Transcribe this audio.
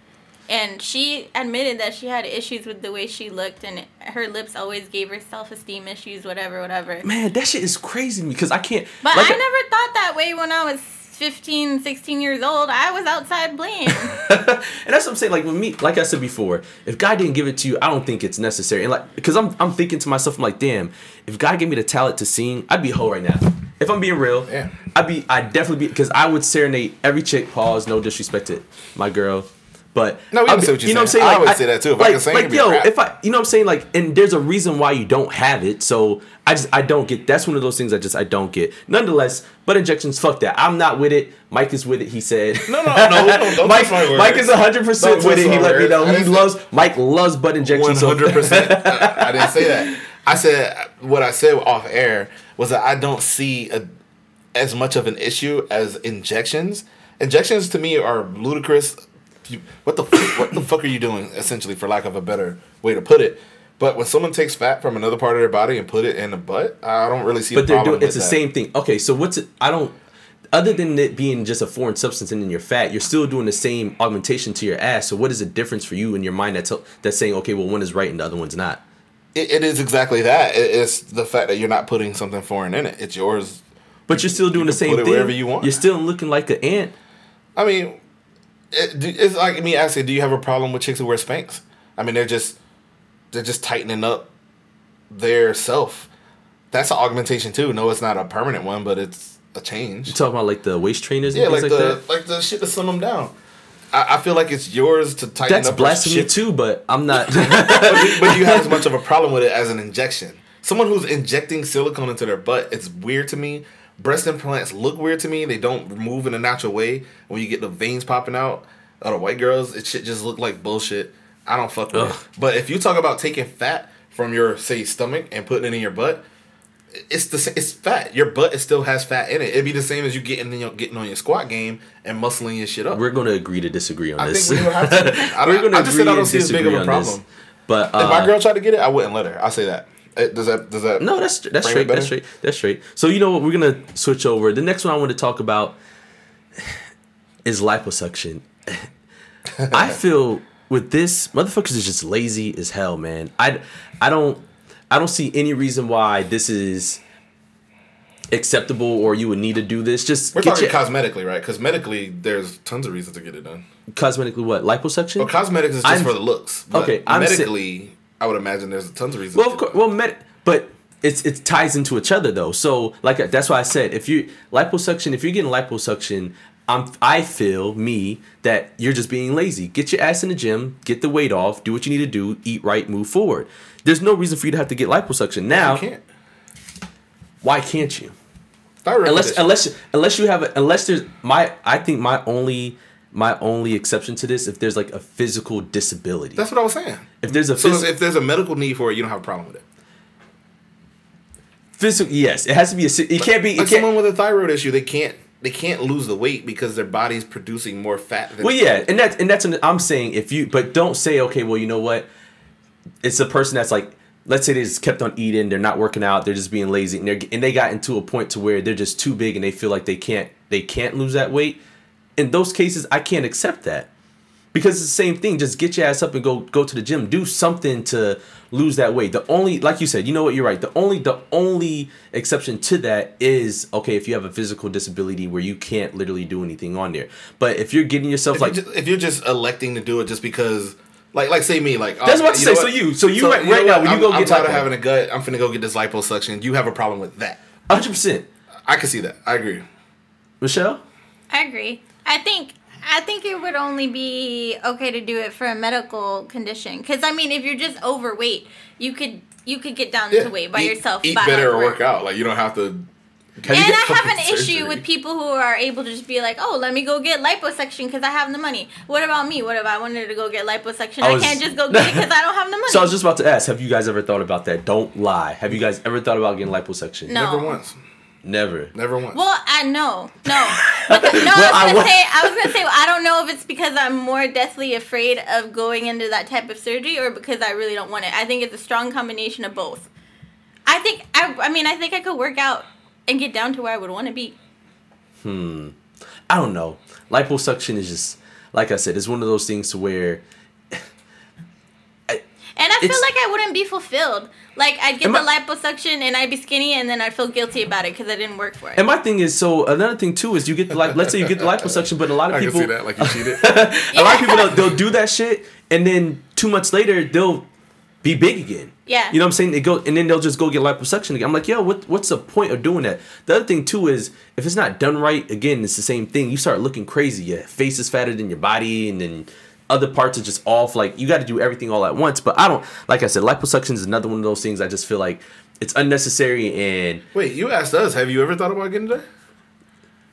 And she admitted that she had issues with the way she looked, and her lips always gave her self esteem issues, whatever, whatever. man that shit is crazy because i can't But like I never thought that way when I was 15, 16 years old. I was outside playing. and that's what I'm saying. Like with me, like I said before, if God didn't give it to you, I don't think it's necessary. And like, because I'm I'm thinking to myself, I'm like, damn, if God gave me the talent to sing, I'd be a hoe right now. If I'm being real, Yeah. I'd be, I'd definitely be, because I would serenade every chick. Pause, no disrespect to my girl, But No, I'll what you're you know what I'm saying. saying. I would say that too. If I like, can sing, like yo, rap. if I, you know what I'm saying, like, and there's a reason why you don't have it. So I just, I don't get. That's one of those things I just, I don't get. Nonetheless, butt injections, fuck that. I'm not with it. Mike is with it. He said. No, no, no, don't- don't Mike, my. Mike is 100 percent with it. He let me know he loves. Mike loves butt injections. so- One hundred percent. I didn't say that. I said what I said off air was that I don't see a, as much of an issue as injections. Injections to me are ludicrous. You- What the f- what the fuck are you doing? Essentially, for lack of a better way to put it. But when someone takes fat from another part of their body and put it in the butt, I don't really see. but they're doing it's the that. same thing. Okay, so what's it? I don't. Other than it being just a foreign substance and in your fat, you're still doing the same augmentation to your ass. So what is the difference for you in your mind that's that's saying okay, well one is right and the other one's not? It, it is exactly that. It- it's the fact that you're not putting something foreign in it. It's yours. But you're still doing the same thing. wherever you want. You're still looking like an ant. I mean, it, it's like me asking, do you have a problem with chicks who wear Spanx? I mean, they're just they're just tightening up their self. That's an augmentation too. No, it's not a permanent one, but it's a change. You talking about like the waist trainers Yeah, things like like, the that? like the shit to slim them down. I, I feel like it's yours to tighten That's up. your blasphemy shit. too, but I'm not. but, but you have as much of a problem with it as an injection. Someone who's injecting silicone into their butt, it's weird to me. Breast implants look weird to me. They don't move in a natural way. When you get the veins popping out, of the white girls, it shit just look like bullshit. I don't fuck with Ugh. it. But if you talk about taking fat from your say stomach and putting it in your butt, it's the it's fat. Your butt it still has fat in it. It'd be the same as you getting in your, getting on your squat game and muscling your shit up. We're going to agree to disagree on I this. think we have to. I, We're don't- going to I just said I agree don't see as big of a on this. problem. But If my uh, girl tried to get it, I wouldn't let her. I'll say that. Uh, Does that does that No, that's that's straight. That's straight. That's straight. So you know what? We're gonna switch over. The next one I want to talk about is liposuction. I feel with this, motherfuckers is just lazy as hell, man. I I don't I don't see any reason why this is acceptable or you would need to do this. Just We're get talking your, cosmetically, right? Because medically, there's tons of reasons to get it done. cosmetically what liposuction. Well, cosmetics is just I'm- for the looks. Okay, I'm medically, I would imagine there's tons of reasons. Well, of course. Well, med- but it's it ties into each other though. So like that's why I said if you liposuction, if you're getting liposuction, I'm I feel me that you're just being lazy. Get your ass in the gym, get the weight off, do what you need to do, eat right, move forward. There's no reason for you to have to get liposuction now. can't. Why can't you? Unless unless unless you have a, unless there's my I think my only my only exception to this if there's like a physical disability. that's what I was saying. if there's a So if there's a medical need for it, you don't have a problem with it. physical yes, it has to be a it can't be it Like can't, someone with a thyroid issue, they can't they can't lose the weight because their body's producing more fat. Than Well, yeah, and that's and that's an, I'm saying if you, but don't say okay. Well, you know what? It's a person that's like, let's say they just kept on eating, they're not working out, they're just being lazy, and they and they got into a point to where they're just too big and they feel like they can't they can't lose that weight. In those cases, I can't accept that because it's the same thing. Just get your ass up and go go to the gym. Do something to lose that weight. The only, like you said, you know what? You're right. The only the only exception to that is okay if you have a physical disability where you can't literally do anything on there. But if you're getting yourself if, like you just, if you're just electing to do it just because, like, like say me, like That's oh, what to you say. know So you- so you right- know right now, when you I'm, go I'm get tired of having a gut. I'm finna go get this liposuction. You have a problem with that? 100. percent I can see that. I agree. Michelle. I agree. I think I think it would only be okay to do it for a medical condition. Because I mean, if you're just overweight, you could you could get down to weight by eat, yourself. Eat by better or work. work out. Like you don't have to. Have And you I get have fucking an issue with people who are able to just be like, "Oh, let me go get liposuction because I have the money." What about me? What if I wanted to go get liposuction? I I, can't just go get it because I don't have the money. So I was just about to ask, have you guys ever thought about that? Don't lie. Have you guys ever thought about getting liposuction? No. Never once. Never. Never once. Well, I know, no, Because- no. Well, I I was gonna say, I was gonna say, I don't know if it's because I'm more deathly afraid of going into that type of surgery, or because I really don't want it. I think it's a strong combination of both. I think, I, I mean, I think I could work out and get down to where I would want to be. Hmm. I don't know. Liposuction is just like I said. It's one of those things to where And I feel like I wouldn't be fulfilled. Like I'd get the I- liposuction and I'd be skinny, and then I'd feel guilty about it because I didn't work for it. And my thing is, so another thing too is you get the like, let's say you get the liposuction, but a lot of I can people, see that. Like you cheated. a lot of people they'll, they'll do that shit, and then two months later they'll be big again. Yeah. you know what I'm saying? They go and then they'll just go get liposuction again. I'm like, yo, what what's the point of doing that? The other thing too is if it's not done right, again, it's the same thing. You start looking crazy. Your face is fatter than your body, and then other parts are just off. Like you got to do everything all at once. But I don't. Like I said, liposuction is another one of those things. I just feel like it's unnecessary and Wait, you asked us. Have you ever thought about getting that?